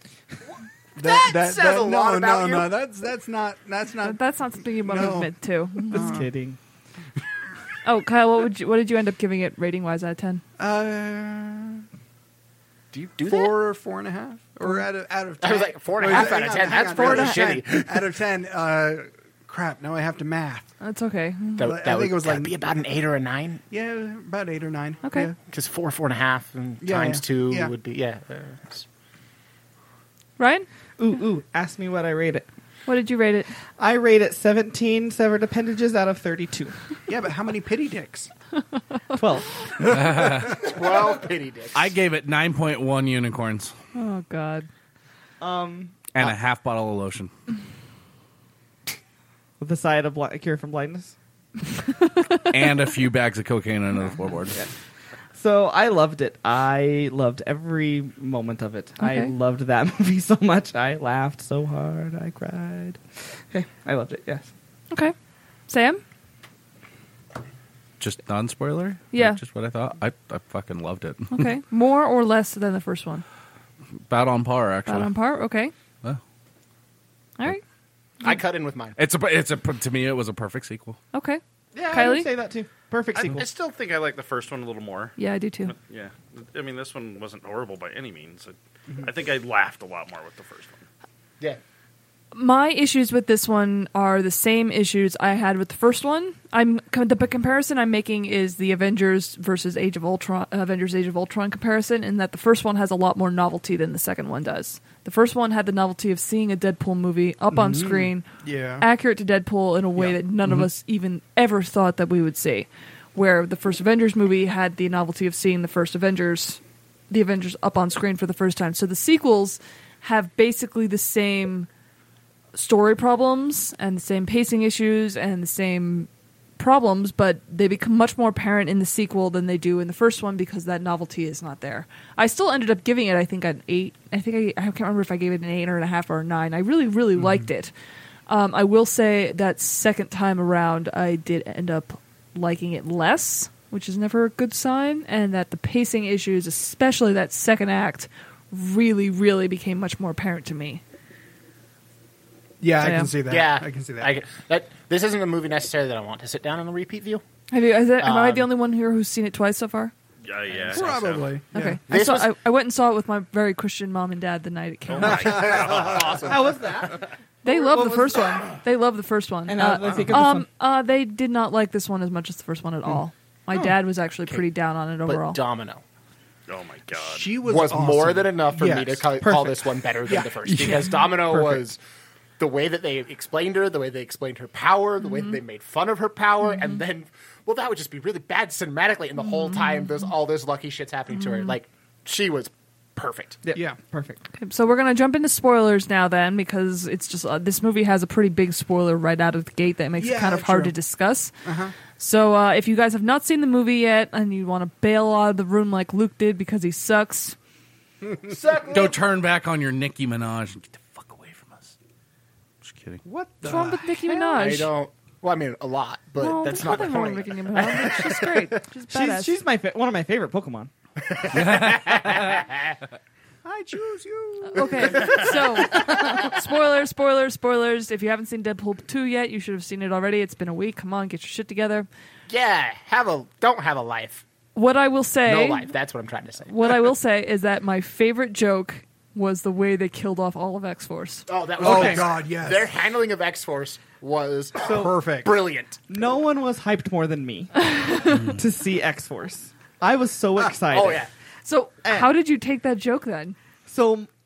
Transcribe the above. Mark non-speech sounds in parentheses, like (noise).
that, says a no, lot about no, no, you. that's that's not that's not. That's not something you want to No. admit to. (laughs) Just kidding. (laughs) Oh, Kyle, what would you, what did you end up giving it rating wise out of ten? Uh, Do you do four or four and a half, or out of out of that? ten. I was like four and a Wait, half hang out of on, ten. hang That's on, really out of 10, shitty. (laughs) Out of ten. Uh, crap. Now I have to math. That's okay. That, I think would- it was that like- would be about an eight or a nine. Yeah, about eight or nine. Okay. Yeah. Because four, four and a half, and Yeah, times yeah. two Yeah. would be yeah. uh, it's- Ryan, Ooh, ooh, ask me what I rate it. what did you rate it? I rate it 17 severed appendages out of 32. Yeah, but how many pity (laughs) dicks? 12. Twelve pity dicks. I gave it 9.1 unicorns. Oh God. Um, and a half bottle of (laughs) lotion. with the side of bli- cure from blindness. and a few bags of cocaine under the floorboard. So I loved it. I loved every moment of it. I Okay. loved that (laughs) movie so much. I laughed so hard. I cried. Okay, I loved it. Yes. Okay. Sam? Just non spoiler? Yeah. Just what I thought. I, I fucking loved it. (laughs) Okay. More or less than the first one? (laughs) About on par, actually. About on par? Okay. Yeah. All right. I cut in with mine. It's a, it's a, to me, it was a perfect sequel. Okay. Yeah, I Kylie? would say that too. Perfect I, sequel. I still think I like the first one a little more. Yeah, I do too. But, yeah, I mean this one wasn't horrible by any means. I, I think I laughed a lot more with the first one. Yeah. my issues with this one are the same issues I had with the first one. I'm com- the comparison I'm making is the Avengers versus Age of Ultron, Avengers Age of Ultron comparison, in that the first one has a lot more novelty than the second one does. The first one had the novelty of seeing a Deadpool movie up on screen, Yeah. accurate to Deadpool in a way that none of us even ever thought that we would see. Where the first Avengers movie had the novelty of seeing the first Avengers, the Avengers up on screen for the first time. So the sequels have basically the same story problems and the same pacing issues and the same problems, but they become much more apparent in the sequel than they do in the first one because that novelty is not there. I still ended up giving it, I think, an eight. I think I, I can't remember if I gave it an eight or a half or a nine. I really, really liked it. Um, I will say that second time around, I did end up liking it less, which is never a good sign, and that the pacing issues, especially that second act, really, really became much more apparent to me. Yeah, I Yeah. can see that. yeah. I can see that. I, that. This isn't a movie necessarily that I want to sit down on a repeat view. Have you? Is it, am I the Um, only one here who's seen it twice so far? Yeah, yeah. Probably. yeah. Okay, I, This saw, was- Oh I, I went and saw it with my very Christian mom and dad the night it came. out. (laughs) How was that? They love the was first one. They love the first one. And Uh, how did they think of this um, one? uh, they did not like this one as much as the first one Hmm. at all. My dad was actually pretty down on it Oh, But overall. Domino Oh my god. She was, was, more awesome. than enough for me Yes, to call, call perfect. this one better than Yeah. the first because Domino was the way that they explained her, the way they explained her power, the Mm-hmm. way that they made fun of her power, and then well, that would just be really bad cinematically. And the whole time, there's all this lucky shits happening to Mm-hmm. her. Like she was perfect. Yeah. Perfect. Okay, so we're gonna jump into spoilers now, then, because it's just uh, this movie has a pretty big spoiler right out of the gate that makes it Yeah, kind of hard true. Uh-huh. to discuss. So uh, if you guys have not seen the movie yet and you want to bail out of the room like Luke did because he sucks, Go turn back on your Nicki Minaj and get the fuck away from us. Just kidding. What what's wrong the? with Nicki I Minaj? don't. Well, I mean, a lot, but Well, that's there's not the nothing wrong point. with Nicki Minaj. She's great. (laughs) She's badass. She's, she's my fa- one of my favorite Pokemon. I choose you. (laughs) Okay, so (laughs) spoilers, spoilers, spoilers. If you haven't seen Deadpool 2 yet, you should have seen it already. It's been a week. Come on, get your shit together. Yeah, have a don't have a life. What I will No say, life. That's what I'm trying to say. (laughs) what I will say is that my favorite joke was the way they killed off all of X Force. Oh, that was Oh okay. God, yes. Their handling of X Force was perfect. brilliant. No one was hyped more than me to see X Force. I was so excited. Oh yeah. So, how did you take that joke then? So